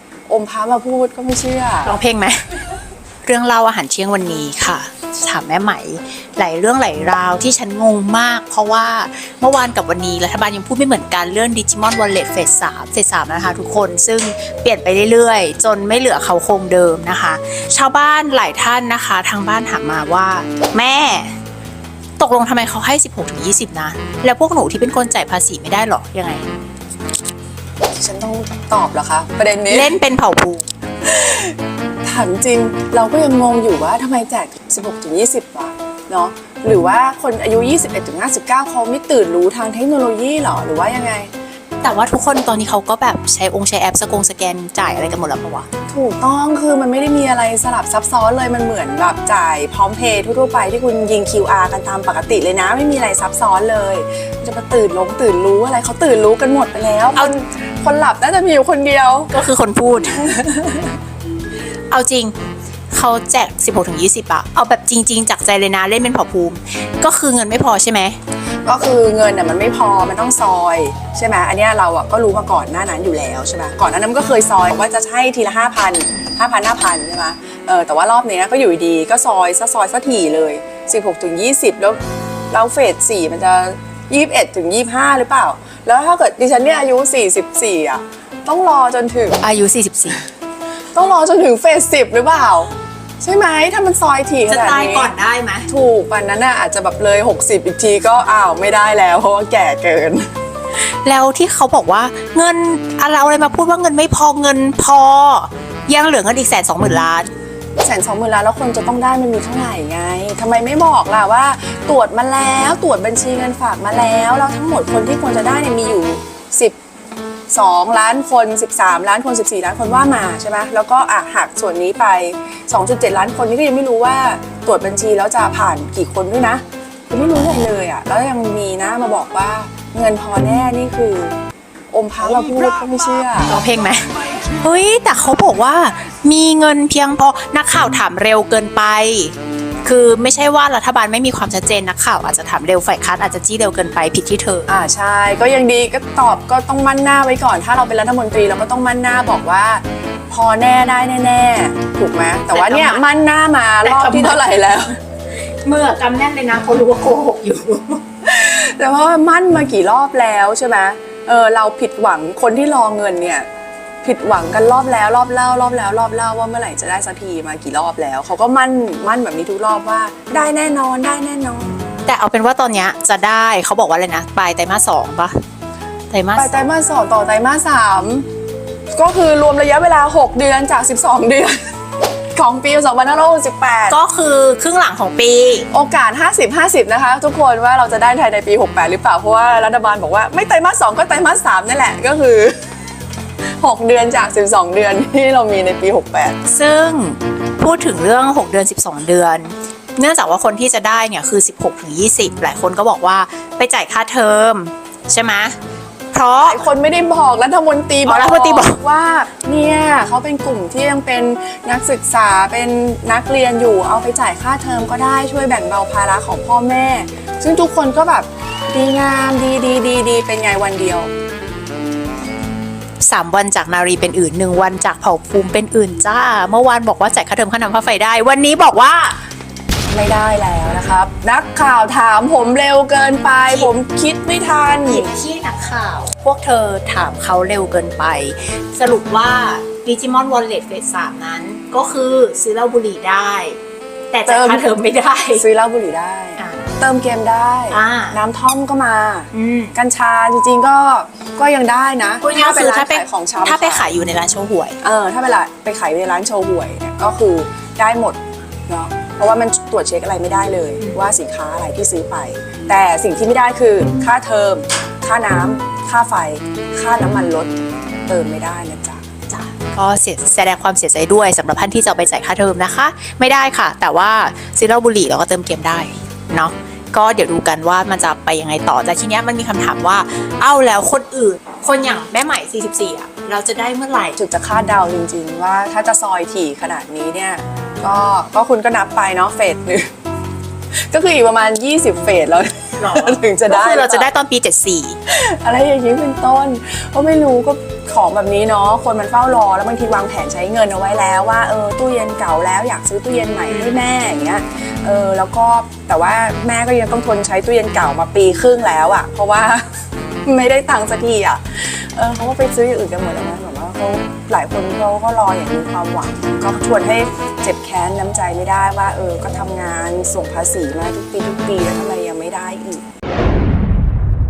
อมพระมาพูดก็ไม่เชื่อ ร้องเพลงไหม เรื่องเล่าอาหารเที่ยงวันนี้ค่ะ ถามแม่ไหม หลายเรื่องหลายราวที่ฉันงงมาก เพราะว่าเมื่อวานกับวันนี้รัฐบาลยังพูดไม่เหมือนกันเรื่องดิจิมอนวอลเล็ตเฟสสามเฟสสามนะคะทุกคนซึ่งเปลี่ยนไปเรื่อยๆ จนไม่เหลือเขาโครงเดิมนะคะ ชาวบ้านหลายท่านนะคะ ทางบ้านถามมาว่า แม่ตกลงทำไมเขาให้ 16ถึง20 นะ แล้วพวกหนูที่เป็นคนจ่ายภาษีไม่ได้หรอยังไง ฉันต้องตอบเหรอคะประเด็นนี้เล่นเป็นเผ่าภูมิถามจริงเราก็ยังงงอยู่ว่าทำไมแจก 16ถึง20วะเนาะหรือว่าคนอายุ 21ถึง59 เขาไม่ตื่นรู้ทางเทคโนโลยีหรอหรือว่ายังไง แต่ว่าทุกคนตอนนี้เขาก็แบบใช้องค์ใช้แอปสกงสแกนจ่ายอะไรกันหมดแล้วปะวะถูกต้องคือมันไม่ได้มีอะไรสลับซับซ้อนเลยมันเหมือนแบบจ่ายพร้อมเพย์ทั่วๆไปที่คุณยิง QR กันตามปกติเลยนะ ไม่มีอะไรซับซ้อนเลย จะมาตื่นลงตื่นรู้อะไรเขาตื่นรู้กันหมดไปแล้วเอา คนคนหลับน่าจะมีอยู่คนเดียว ก็คือคนพูด เอาจริง เขาแจก 16ถึง20อะเอาแบบจริง ๆจากใจเลยนะเล่นเป็นเผ่าภูมิ ก็คือเงินไม่พอใช่ไหมก็คือเงินน่ะมันไม่พอมันต้องซอยใช่ไหมอันเนี้ยเราอะก็รู้มาก่อนหน้านั้นอยู่แล้วใช่ไหมก่อนหน้านั้นมันก็เคยซอยว่าจะให้ทีละห้าพันห้าพันห้าพันใช่ไหมเออแต่ว่ารอบเนี้ยก็อยู่ดีๆก็ซอยซะซอยซะถี่เลย 16ถึง20 แล้วเราเฟส4มันจะ 21ถึง25 หรือเปล่า แล้วถ้าเกิดดิฉันเนี่ยอายุ 44 อะ ต้องรอจนถึง อายุ 44ต้องรอจนถึงเฟส10หรือเปล่า ใช่ไหมถ้ามันซอยถี่ขจะนาดตายนี้ก่อนได้ไหมถูกวันนั้นน่ะอาจจะแบบเลย 60 อีกทีก็อ้าวไม่ได้แล้ว เพราะว่าแก่เกิน แล้วที่เขาบอกว่าเงินอะไรอะไรมาพูดว่าเงินไม่พอเงินพอ ยังเหลือเงินอีกแสนสองหมื่นล้าน แสนสองหมื่นล้านแล้วคนจะต้องได้มันมีเท่าไหร่ไงทำไมไม่บอกล่ะว่า ตรวจมาแล้วตรวจบัญชีเงินฝากมาแล้วแล้วทั้งหมดคนที่ควรจะได้เนี่ยมีอยู่12ล้านคน 13 ล้านคน 14 ล้านคนว่ามาใช่ไหมแล้วก็อะหักส่วนนี้ไป 2.7 ล้านคนนี่ก็ยังไม่รู้ว่าตรวจบัญชีแล้วจะผ่านกี่คนด้วยนะยังไม่รู้หมดเลยอะแล้วยังมีนะมาบอกว่าเงินพอแน่นี่คือ อมพระมาพูดก็ไม่เชื่อร้องเพลงไหม เฮ้ย แต่เขาบอกว่ามีเงินเพียงพอ นักข่าวถามเร็วเกินไป คือไม่ใช่ว่ารัฐบาลไม่มีความชัดเจนนักข่าวอาจจะถามเร็วฝ่ายค้านอาจจะจี้เร็วเกินไปผิดที่เธอ อ่าใช่ ก็ยังดีก็ตอบก็ต้องมั่นหน้าไว้ก่อน ถ้าเราเป็นรัฐมนตรีเราก็ต้องมั่นหน้าบอกว่า พอแน่ได้แน่ๆถูกไหมแต่ว่าเนี่ยแต่คำมั่นหน้ามารอบแต่คำที่เท่าไหร่แล้ว เมื่อกำแน่นเลยนะเขารู้ว่าโกหกอยู่ แต่ว่ามั่นมากี่รอบแล้วใช่ไหมเออเราผิดหวังคนที่รอเงินเนี่ย ผิดหวังกันรอบแล้ว รอบเล่ารอบแล้ว รอบเล่าว่าเมื่อไหร่จะได้สักทีมากี่รอบแล้ว เขาก็มั่นมั่นแบบนี้ทุกรอบว่า ได้แน่นอนได้แน่นอนแต่เอาเป็นว่าตอนเนี้ยจะได้เขาบอกว่าอะไรนะปลายไตรมาสสองปะไตรมาสไปไตรมาสสองต่อไตรมาสสามก็คือรวมระยะเวลา 6 เดือนจาก 12 เดือน ของปี2568 ก็คือครึ่งหลังของปี โอกาส 50-50 นะคะ ทุกคนว่าเราจะได้ภายในปี 68 หรือเปล่า เพราะว่ารัฐบาลบอกว่าไม่ไตรมาส2ก็ไตรมาส3นั่นแหละก็คือ 6 เดือนจาก 12 เดือนที่เรามีในปี 68 ซึ่งพูดถึงเรื่อง 6 เดือน 12 เดือน เนื่องจากว่าคนที่จะได้เนี่ยคือ 16 ถึง 20 หลายคนก็บอกว่าไปจ่ายค่าเทอมใช่ไหมเพราะหลายคนไม่ได้บอกรัฐมนตรีอ๋อรัฐมนตรีบอกว่าเนี่ยเขาเป็นกลุ่มที่ยังเป็นนักศึกษาเป็นนักเรียนอยู่เอาไปจ่ายค่าเทอมก็ได้ช่วยแบ่งเบาภาระของพ่อแม่ ซึ่งทุกคนก็แบบดีงามดีดีดีดีเป็นไงวันเดียว 3 วันจากนารีเป็นอื่น 1 วันจากเผ่าภูมิเป็นอื่นจ้า เมื่อวานบอกว่าจ่ายค่าเทอมค่าน้ำค่าไฟได้ วันนี้บอกว่า ไม่ได้แล้วนะครับ นักข่าวถามผมเร็วเกินไป ผมคิดไม่ทัน ผิดที่นักข่าว พวกเธอถามเขาเร็วเกินไป สรุปว่าดิจิมอนวอลเล็ตเฟสสามนั้น ก็คือซื้อเหล้าบุหรี่ได้ แต่จ่ายค่าเทอมไม่ได้ ซื้อเหล้าบุหรี่ได้ อะ เติมเกมได้ อ่าน้ำท่อมก็มา อืม กัญชาจริงๆก็ก็ยังได้นะพูดง่ายๆคือร้าถ้านไปขายของชำถ้าไปขายอยู่ในร้านโชว์หวย เออถ้าไปละไปขายในร้านโชว์หวยเนี่ยก็คือได้หมดเนาะเพราะว่ามันตรวจเช็คอะไรไม่ได้เลย ว่าสินค้าอะไรที่ซื้อไป แต่สิ่งที่ไม่ได้คือค่าเทอม ค่าน้ำค่าไฟ ค่าน้ำมันรถเติมไม่ได้นะจ๊ะ จ้ะก็เสียแสดงความเสียใจด้วยสำหรับท่านที่จะเอาไปจ่ายค่าเทอมนะคะ ไม่ได้ค่ะ แต่ว่าซื้อเหล้าบุหรี่เราก็เติมเกมได้เนาะ ก็เดี๋ยวดูกันว่ามันจะไปยังไงต่อแต่ทีเนี้ยมันมีคำถามว่า เอ้าแล้วคนอื่น คนอย่างแม่ใหม่ 44 อะ เราจะได้เมื่อไหร่จุดจะคาดเดาจริง ๆ ว่าถ้าจะซอยถี่ขนาดนี้เนี่ย ก็ก็คุณก็นับไปเนาะเฟสหนึ่งก็คืออีกประมาณ 20 เฟสแล้วถึงจะได้ก็คือเราจะได้ตอนปีอะไรอย่างนี้เป็นต้นก็ไม่รู้ก็ ของแบบนี้เนาะคนมันเฝ้ารอแล้วบางทีวางแผนใช้เงินเอาไว้แล้วว่าเออตู้เย็นเก่าแล้วอยากซื้อตู้เย็นใหม่ให้แม่อย่างเงี้ยเออแล้วก็แต่ว่าแม่ก็ยังต้องทนใช้ตู้เย็นเก่ามาปีครึ่งแล้วอะ่ะ เพราะว่า ไม่ได้ตังค์สักทีอะเออเขาก็ไปซื้ออย่างอื่นกันหมดแล้วนะแบบว่าเขาหลายคนเขาก็รออย่างมีความหวังก็ชวนให้เจ็บแค้นน้ำใจไม่ได้ว่า เออก็ทำงานส่งภาษีมาทุกปีทุกปีแล้วทำไมยังไม่ได้อีก